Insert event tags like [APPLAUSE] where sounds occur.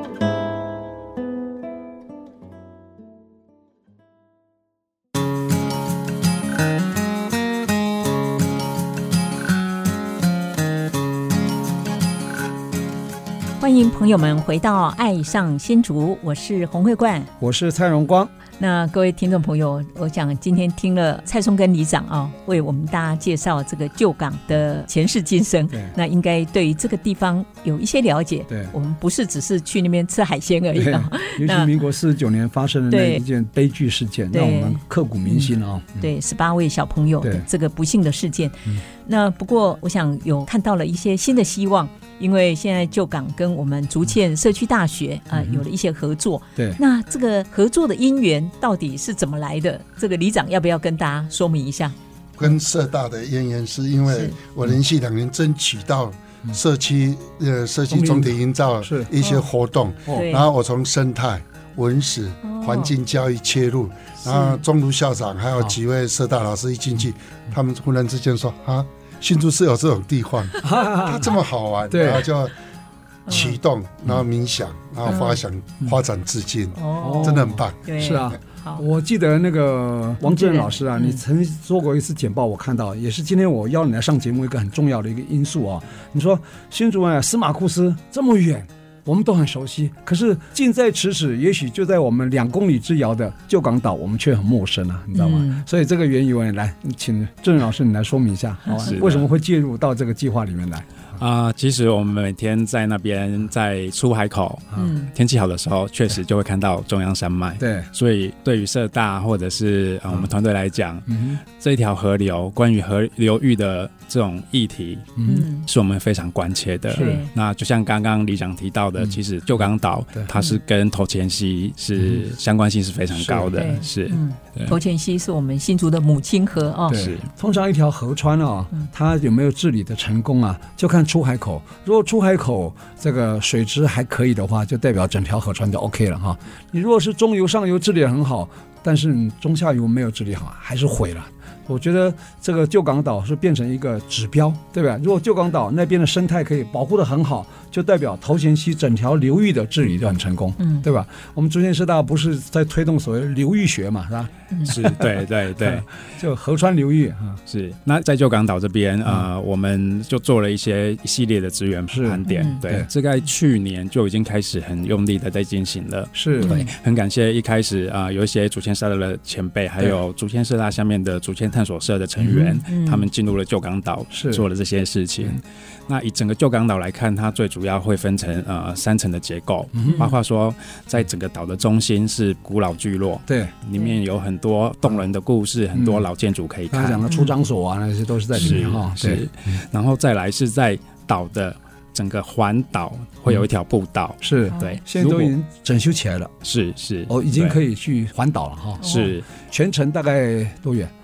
欢迎朋友们回到《爱上新竹》，我是洪慧冠，我是蔡荣光，那各位听众朋友，我想今天听了蔡松跟里长啊、为我们大家介绍这个旧港的前世今生对，那应该对于这个地方有一些了解。对我们不是只是去那边吃海鲜而已啊、尤其那民国四十九年发生的那对一件悲剧事件，对让我们刻骨铭心啊。嗯 [LAUGHS] 对，十八位小朋友的对这个不幸的事件。那不过，我想有看到了一些新的希望，因为现在旧港跟我们竹堑社区大学啊、呃有了一些合作。对那这个合作的因缘到底是怎么来的？这个里长要不要跟大家说明一下？跟社大的渊源是因为是我连续两年争取到社区呃社区总体营造嗯是一些活动，哦对，然后我从生态、文史、环境教育切入，然后钟如校长还有几位社大老师一进去，哦他们忽然之间说啊，新竹是有这种地方，它这么好玩，啊对嗯然后就启动，然后冥想，然后发想发展至今，嗯哦，真的很棒。对，是啊，好，我记得那个王志仁老师啊，嗯你曾经做过一次简报，我看到，也是今天我邀你来上节目一个很重要的一个因素啊。你说新竹啊，司马库斯这么远，我们都很熟悉，可是近在咫尺，也许就在我们两公里之遥的旧港岛，我们却很陌生啊，你知道吗？嗯所以这个原因我也来，请郑老师你来说明一下，好吧是？的为什么会介入到这个计划里面来？啊、其实我们每天在那边，在出海口，嗯，天气好的时候，确实就会看到中央山脉。对，所以，对于社大或者是啊、呃我们团队来讲，嗯这一条河流关于河流域的这种议题，嗯嗯，是我们非常关切的。是那就像刚刚李长提到的，嗯其实旧港岛对它是跟头前溪是相关性是非常高的，是嗯对，头前溪是我们新竹的母亲河哦，对是通常一条河川啊嗯，它有没有治理的成功啊，就看出海口。如果出海口这个水质还可以的话，就代表整条河川都 OK 了哈。你如果是中游、上游治理得很好，但是你中下游没有治理好，还是毁了。我觉得这个旧港岛是变成一个指标，对吧？如果旧港岛那边的生态可以保护得很好，就代表头前溪整条流域的治理就很成功，嗯对吧？我们竹县师大不是在推动所谓流域学嘛，是吧？是，对对对，就河川流域啊，是。那在旧港岛这边啊、呃我们就做了一些一系列的资源是盘点，嗯对对，这在去年就已经开始很用力的在进行了。是嗯对，很感谢一开始啊、呃有一些竹签社的前辈，还有竹签社大下面的竹签探索社的成员，嗯嗯他们进入了旧港岛，是嗯做了这些事情。那以整个旧港岛来看，它最主要会分成呃三层的结构，嗯包括说在整个岛的中心是古老聚落，对。里面有很多动人的故事，很多老建筑可以刚才看讲，的出张所啊，那些都是在里是面哈。对嗯是，然后再来是在岛的整个环岛会有一条步道。是，对，嗯现在都已如果经整修起来了，是是哦，已经可以以去环岛了哈。是全程大概多远？